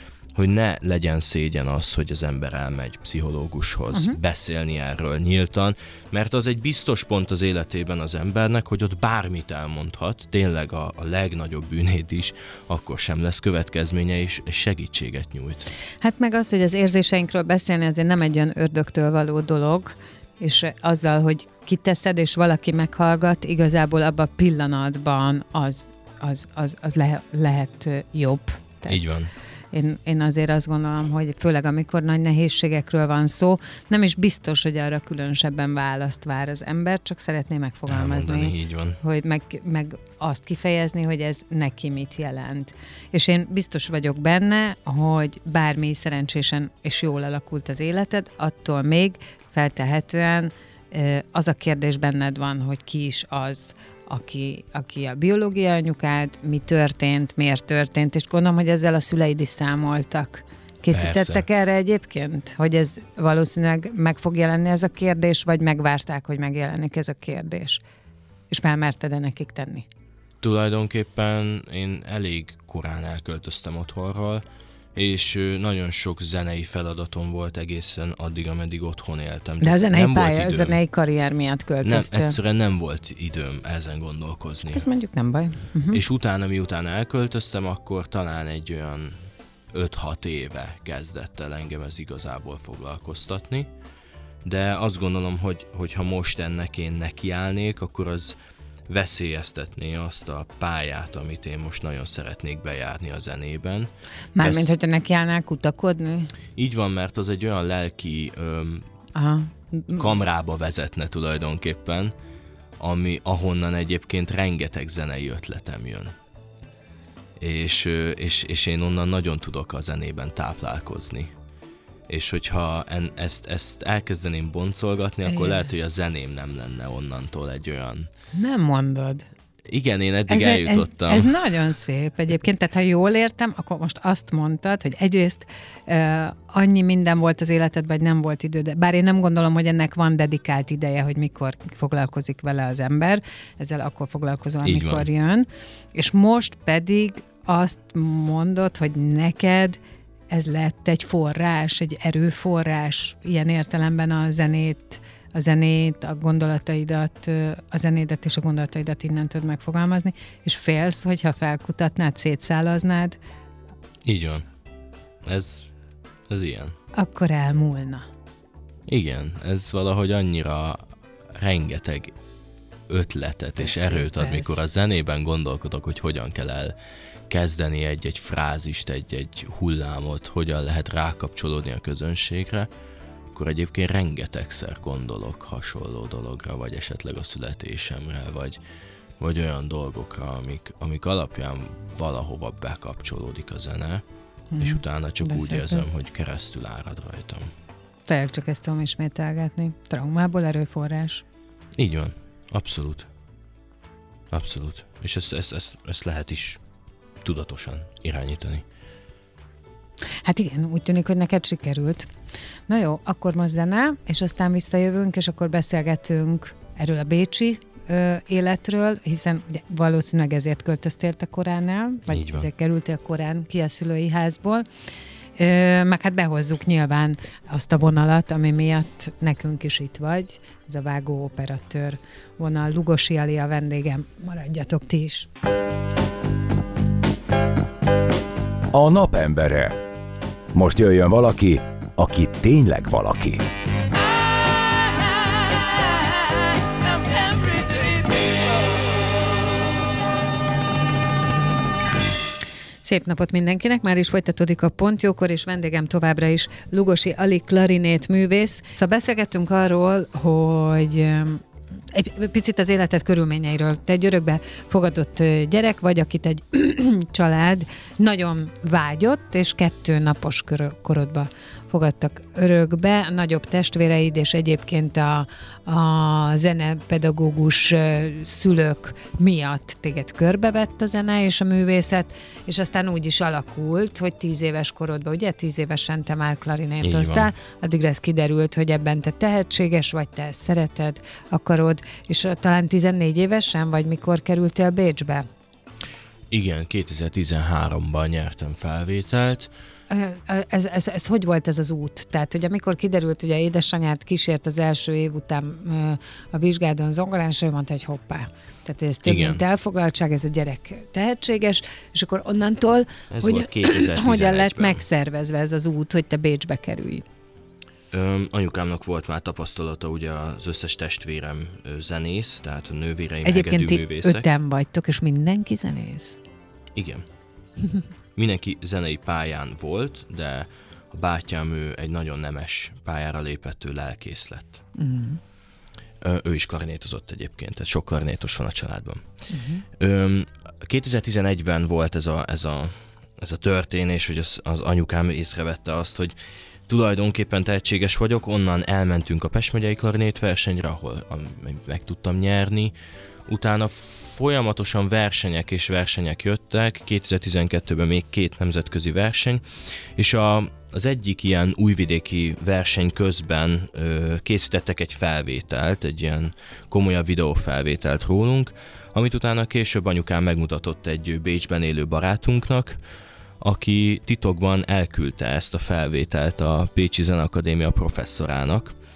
hogy ne legyen szégyen az, hogy az ember elmegy pszichológushoz uh-huh. beszélni erről nyíltan, mert az egy biztos pont az életében az embernek, hogy ott bármit elmondhat, tényleg a, a legnagyobb bűnét is, akkor sem lesz következménye, és, segítséget nyújt. Hát meg az, hogy az érzéseinkről beszélni azért nem egy olyan ördögtől való dolog, és azzal, hogy kiteszed, és valaki meghallgat, igazából abban a pillanatban az, az, az, az le, lehet jobb. Tehát Így van. Én, én azért azt gondolom, hogy főleg amikor nagy nehézségekről van szó, nem is biztos, hogy arra különösebben választ vár az ember, csak szeretné megfogalmazni, Elmondani, így van. hogy meg, meg azt kifejezni, hogy ez neki mit jelent. És én biztos vagyok benne, hogy bármi szerencsésen és jól alakult az életed, attól még feltehetően az a kérdés benned van, hogy ki is az, aki, aki a biológia anyukád, mi történt, miért történt, és gondolom, hogy ezzel a szüleid is számoltak. Készítettek Persze. erre egyébként, hogy ez valószínűleg meg fog jelenni ez a kérdés, vagy megvárták, hogy megjelenik ez a kérdés? És felmerted-e nekik tenni? tulajdonképpen én elég korán elköltöztem otthonról, és nagyon sok zenei feladatom volt egészen addig, ameddig otthon éltem. De a zenei nem pálya, a zenei karrier miatt költöztél. Nem, egyszerűen nem volt időm ezen gondolkozni. Ez mondjuk nem baj. Uh-huh. És utána, miután elköltöztem, akkor talán egy olyan 5-6 éve kezdett el engem ez igazából foglalkoztatni. De azt gondolom, hogy, hogy ha most ennek én nekiállnék, akkor az veszélyeztetné azt a pályát, amit én most nagyon szeretnék bejárni a zenében. Mármint, Ezt... hogyha nekiállnál kutakodni? Így van, mert az egy olyan lelki öm, Aha. kamrába vezetne tulajdonképpen, ami, ahonnan egyébként rengeteg zenei ötletem jön. És, és, és én onnan nagyon tudok a zenében táplálkozni és hogyha en, ezt, ezt elkezdeném boncolgatni, akkor Igen. lehet, hogy a zeném nem lenne onnantól egy olyan... Nem mondod. Igen, én eddig ez, eljutottam. Ez, ez nagyon szép egyébként, tehát ha jól értem, akkor most azt mondtad, hogy egyrészt uh, annyi minden volt az életedben, hogy nem volt idő, de bár én nem gondolom, hogy ennek van dedikált ideje, hogy mikor foglalkozik vele az ember, ezzel akkor foglalkozom, amikor jön, és most pedig azt mondod, hogy neked ez lett egy forrás, egy erőforrás, ilyen értelemben a zenét, a zenét, a gondolataidat, a zenédet és a gondolataidat innen tudod megfogalmazni, és félsz, hogyha felkutatnád, szétszálaznád. Így van. Ez, ez ilyen. Akkor elmúlna. Igen, ez valahogy annyira rengeteg ötletet és erőt ad, mikor a zenében gondolkodok, hogy hogyan kell el kezdeni egy-egy frázist, egy-egy hullámot, hogyan lehet rákapcsolódni a közönségre, akkor egyébként rengetegszer gondolok hasonló dologra, vagy esetleg a születésemre, vagy, vagy olyan dolgokra, amik, amik alapján valahova bekapcsolódik a zene, hmm. és utána csak De úgy érzem, ez. hogy keresztül árad rajtam. Tényleg csak ezt tudom ismételgetni. Traumából erőforrás. Így van. Abszolút. Abszolút. És ezt, ezt, ezt, ezt lehet is tudatosan irányítani. Hát igen, úgy tűnik, hogy neked sikerült. Na jó, akkor most zene, és aztán visszajövünk, és akkor beszélgetünk erről a bécsi ö, életről, hiszen ugye, valószínűleg ezért költöztél te koránál, vagy ezért kerültél korán ki a szülői házból. Ö, meg hát behozzuk nyilván azt a vonalat, ami miatt nekünk is itt vagy, ez a vágó operatőr vonal. Lugosi Ali a vendégem, maradjatok ti is. A napembere. Most jöjjön valaki, aki tényleg valaki. Szép napot mindenkinek, már is folytatódik a Pontjókor, és vendégem továbbra is Lugosi Ali klarinét művész. Szóval beszélgettünk arról, hogy egy picit az életed körülményeiről. Te egy örökbe fogadott gyerek vagy, akit egy család nagyon vágyott, és kettő napos korodba fogadtak örökbe, nagyobb testvéreid, és egyébként a, a zenepedagógus szülők miatt téged körbevett a zene és a művészet, és aztán úgy is alakult, hogy tíz éves korodban, ugye tíz évesen te már klarinétoztál, addigra ez kiderült, hogy ebben te tehetséges vagy, te ezt szereted, akarod, és talán 14 évesen, vagy mikor kerültél Bécsbe? Igen, 2013-ban nyertem felvételt, ez, ez, ez hogy volt ez az út? Tehát, hogy amikor kiderült, hogy a édesanyád kísért az első év után a vizsgádon zongorán, és ő mondta, hogy hoppá. Tehát ez több Igen. mint elfoglaltság, ez a gyerek tehetséges, és akkor onnantól, ez hogy hogyan lett megszervezve ez az út, hogy te Bécsbe kerülj? Öm, anyukámnak volt már tapasztalata, ugye az összes testvérem zenész, tehát a nővéreim Egyébként ti művészek. öten vagytok, és mindenki zenész? Igen. mindenki zenei pályán volt, de a bátyám ő egy nagyon nemes pályára lépett, ő lelkész lett. Uh-huh. Ő is klarinétozott egyébként, tehát sok klarinétos van a családban. Uh-huh. 2011-ben volt ez a, ez a, ez a történés, hogy az, az anyukám észrevette azt, hogy tulajdonképpen tehetséges vagyok, onnan elmentünk a Pest megyei klarinét versenyre, ahol meg tudtam nyerni, utána folyamatosan versenyek és versenyek jöttek, 2012-ben még két nemzetközi verseny, és a, az egyik ilyen újvidéki verseny közben ö, készítettek egy felvételt, egy ilyen komolyabb videófelvételt rólunk, amit utána később anyukám megmutatott egy Bécsben élő barátunknak, aki titokban elküldte ezt a felvételt a Pécsi Zenakadémia professzorának,